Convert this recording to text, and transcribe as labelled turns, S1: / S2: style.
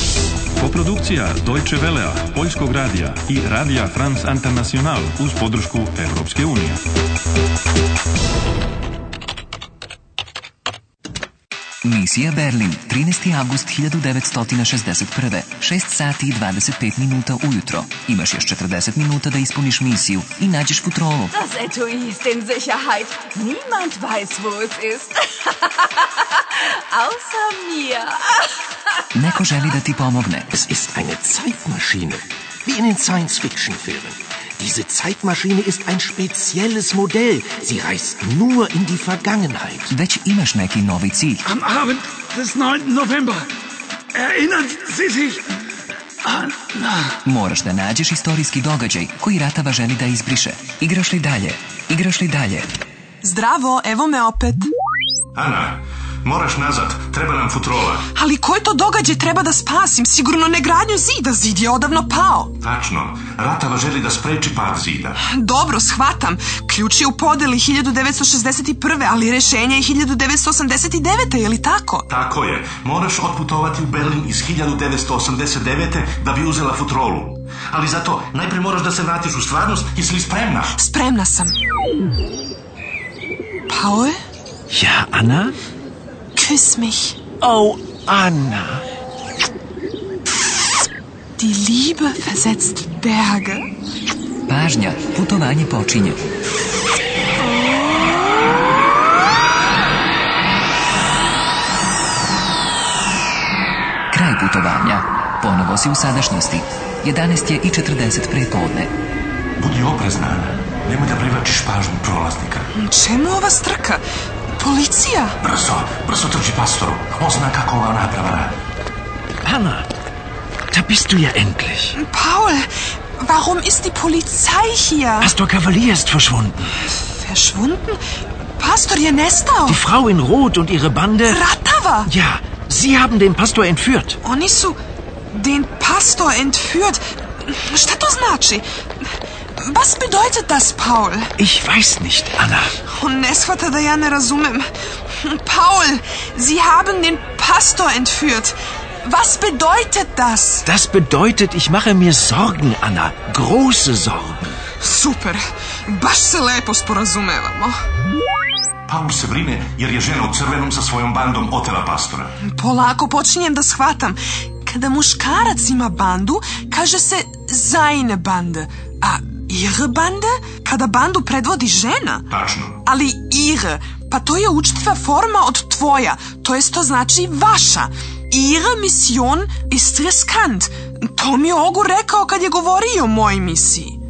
S1: Koprodukcija Deutsche Velea, Poljskog radija i Radija France International uz podršku Europske unije.
S2: Misija Berlin, 13. avgust 1961. 6 sati i 25 minuta ujutro. Imaš još 40 minuta da ispuniš misiju i nađeš futrolu.
S3: Das Etui er ist in Sicherheit. Niemand weiß, wo es ist. Außer mir.
S2: Neko želi da ti pomogne.
S4: Es ist eine Zeitmaschine, wie in den Science-Fiction-Filmen. Diese Zeitmaschine ist ein spezielles Modell. Sie reist nur in die Vergangenheit.
S2: Već imaš neki novi cilj.
S5: Am Abend des 9. November. Erinnern Sie sich an...
S2: Moraš da nađeš istorijski događaj koji Ratava želi da izbriše. Igraš li dalje? Igraš li dalje?
S6: Zdravo, evo me opet.
S7: Ana, moraš nazad, treba nam futrola.
S6: Ali koji to događaj treba da spasim? Sigurno ne gradnju zida, zid je odavno pao.
S7: Tačno, Ratava želi da spreči pad zida.
S6: Dobro, shvatam. Ključ je u podeli 1961. ali rešenje je 1989. Je li tako?
S7: Tako je, moraš otputovati u Berlin iz 1989. da bi uzela futrolu. Ali zato, najprije moraš da se vratiš u stvarnost, jesi li spremna?
S6: Spremna sam. Pao je?
S4: Ja, Anna?
S6: Küss mich.
S4: Oh, Anna.
S6: Die Liebe versetzt Berge.
S2: Pažnja, putovanje počinje. Kraj putovanja. Ponovo si u sadašnjosti. 11 je i 40 prepodne.
S7: Budi oprezna, Ana. Nemoj da privlačiš pažnju prolaznika.
S6: Čemu ova strka? Policija?
S7: Brzo, brzo trči pastoru. On zna kako ova naprava radi.
S4: Anna, da bist du ja endlich.
S6: Paul, warum ist die Polizei hier?
S4: Astor Cavalier ist verschwunden.
S6: Verschwunden? Pastor je nestao.
S4: Die Frau in Rot und ihre Bande...
S6: Ratava!
S4: Ja, sie haben den Pastor entführt.
S6: Oni su den Pastor entführt. Šta to znači? Was bedeutet das, Paul?
S4: Ich weiß nicht, Anna.
S6: On ne shvata da ja ne razumem. Paul, Sie haben den Pastor entführt. Was bedeutet das?
S4: Das bedeutet, ich mache mir Sorgen, Anna. Große Sorgen.
S6: Super, baš se lepo sporazumevamo.
S7: Paul se brine jer je žena u crvenom sa svojom bandom otela pastora.
S6: Polako počinjem da shvatam. Kada muškarac ima bandu, kaže se seine bande, a ihre bande kada bandu predvodi žena.
S7: Tačno.
S6: Ali ihre, pa to je učtiva forma od tvoja, to jest to znači vaša. Ihre Mission ist riskant. To mi je Ogu rekao kad je govorio o mojoj misiji.